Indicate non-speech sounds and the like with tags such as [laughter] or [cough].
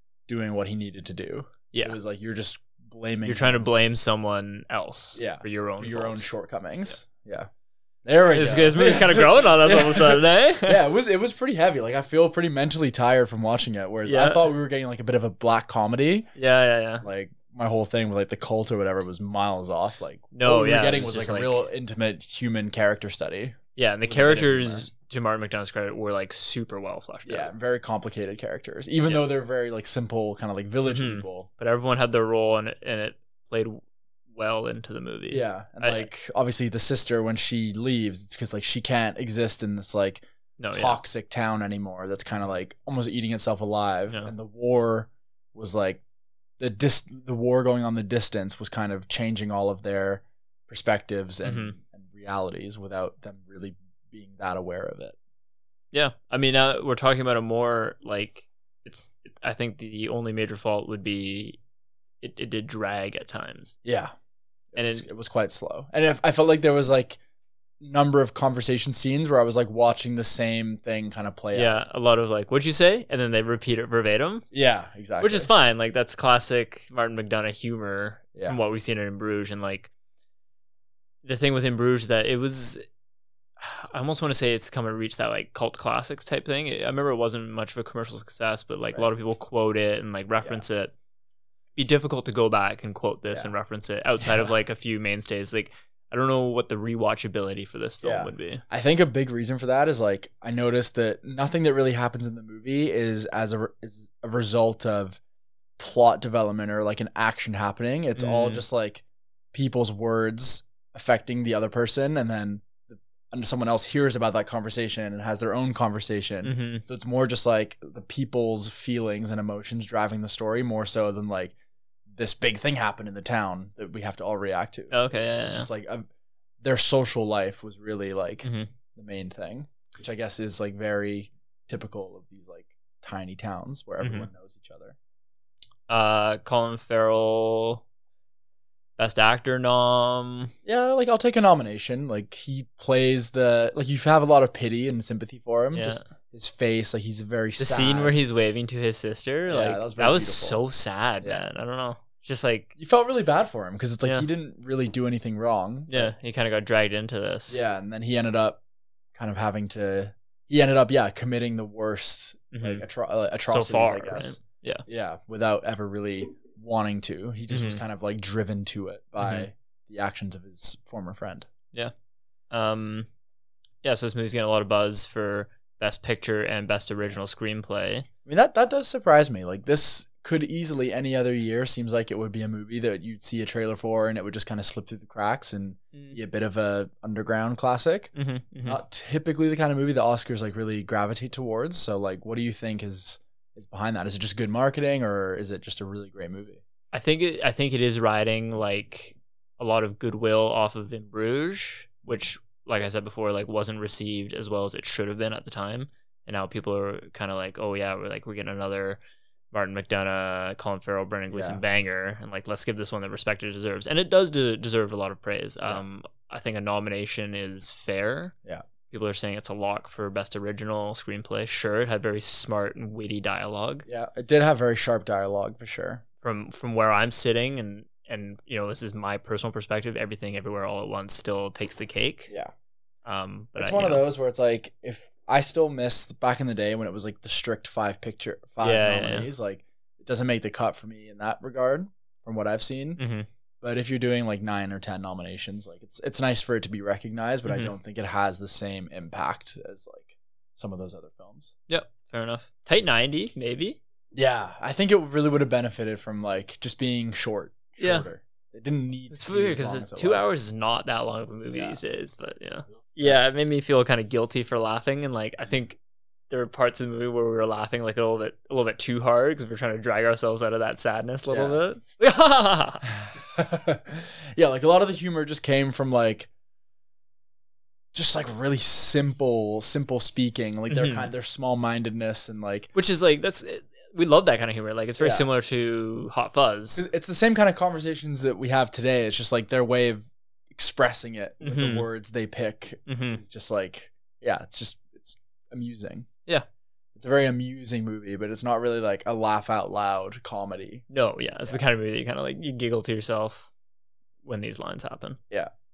doing what he needed to do. It Yeah. was like you're just blaming. You're trying to him blame someone else. Yeah. For your own. for your own faults. shortcumings. Yeah. There we This, go. this [laughs] movie's kind of growing on us all of a sudden, eh? yeah, it was it was pretty heavy. Like I feel pretty mentally tired from watching it. Whereas Yeah. I thought we were getting like a bit of a black comedy. Yeah. Yeah. Yeah. Like my whole thing with like the cult or whatever was miles off. Like No, what we Oh, yeah, were it getting was was, just like a like- real intimate human character study. Yeah, and the It was a bit of characters, to Martin McDonogh's credit, were like super well fleshed Yeah, out. very complicated characters. Even Yeah. though they're very like simple, kind of like village Mhm. people. But everyone had their role, and it, and it played well into the movie. Yeah, and I- like obviously the sister when she leaves, it's because like she can't exist in this like no, Oh, yeah. toxic town anymore. That's kind of like almost eating itself alive. Yeah. And the war was like the dis the war going on the distance was kind of changing all of their perspectives and, Mhm. and realities without them really being that aware of it. Yeah, I mean, now we're talking about a more like it's. I think the only major fault would be it, it did drag at times. Yeah, And it was, it- it was quite slow. And if, I felt like there was like number of conversation scenes where I was like watching the same thing kind of Yeah, play out. a lot of like, what'd you say? And then they repeat it verbatim, Yeah, exactly. which is fine. Like that's classic Martin McDonough humor Yeah. from what we've seen in Bruges, and like the thing with in Bruges that it was. I almost want to say it's come and reached that like cult classics type thing. I remember it wasn't much of a commercial success, but like a Right. lot of people quote it and like reference it. Be difficult to go back and quote this Yeah. and reference it outside of Yeah. like a few mainstays. Like I don't know what the rewatchability for this film Yeah. would be. I think a big reason for that is like I noticed that nothing that really happens in the movie is as a is a result of plot development or like an action happening. It's all Mm. just like people's words affecting the other person, and then the, and someone else hears about that conversation and has their own conversation. Mm-hmm. So it's more just like the people's feelings and emotions driving the story more so than like this big thing happened in the town that we have to all react to. Okay, Oh, yeah, It's yeah, just like a, their social life was really like Mhm. the main thing, which I guess is like very typical of these like tiny towns where Mhm. everyone knows each other. yeah. Uh, Colin Farrell, Best Actor nom. Yeah, like I'll take a nomination. Like he plays the like you have a lot of pity and sympathy for him. Yeah. Just his face, like he's very the sad. scene where he's waving to his sister Yeah, like that that was, was very so beautiful. sad Yeah. man i don't know just like you felt really bad for him because it's like Yeah. he didn't really do anything wrong. yeah he kind of got dragged into this Yeah, and then he ended up kind of having to. He ended up yeah committing the worst Mhm. like atro- uh, so atrocities. far I right? guess. yeah yeah without ever really wanting to he just was Mhm. kind of like driven to it by Mm-hmm. the actions of his former friend um yeah so this movie's getting a lot of buzz for best picture and best original screenplay i mean that that does surprise me like this could easily any other year seems like it would be a movie that you'd see a trailer for and it would just kind of slip through the cracks and be a bit of a underground classic hmm not typically the kind of movie the oscars like really gravitate towards so like what do you think is is behind that is it just good marketing or is it just a really great movie i think it i think it is riding like a lot of goodwill off of in bruges which like i said before like wasn't received as well as it should have been at the time and now people are kind of like oh yeah we're like we're getting another Martin McDonough, Colin Farrell, Brendan Gleeson Yeah. banger, and like let's give this one the respect it deserves, and it does de- deserve a lot of praise. Yeah. Um, I think a nomination is fair. Yeah. people are saying it's a lock for best original screenplay. Sure, it had very smart and witty dialogue yeah it did have very sharp dialogue for sure from from where I'm sitting, and and you know this is my personal perspective. Everything, everywhere, all at once still takes the cake. yeah Um, but it's I- one you of know, those where it's like if I still miss back in the day when it was like the strict five picture five Yeah, yeah, yeah. nominees, like it doesn't make the cut for me in that regard from what I've seen. Mhm. But if you're doing like nine or ten nominations, like it's it's nice for it to be recognized, but Mhm. I don't think it has the same impact as like some of those other films. Yep, Fair enough. Tight 90, maybe. Yeah, I think it really would have benefited from like just being short. Yeah. Shorter. It didn't need. It's to be weird as long because as it two was. hours is not that long of a movie Yeah. these days, but yeah. Yeah, it made me feel kind of guilty for laughing, and like I think there were parts of the movie where we were laughing like a little bit, a little bit too hard because we are trying to drag ourselves out of that sadness a little bit. [laughs] [laughs] yeah, like a lot of the humor just came from like just like really simple, simple speaking, like their Mhm. kind, their small mindedness, and like Which is like that's it, we love that kind of humor. Like it's very Yeah. similar to Hot Fuzz. it's the same kind of conversations that we have today. It's just like their way of expressing it with Mhm. the words they pick. hmm It's just like yeah, it's just it's amusing. Yeah. it's a very amusing movie, but it's not really like a laugh out loud comedy. No, yeah, it's the kind of movie that you kind of like you giggle to yourself when these lines happen. Yeah.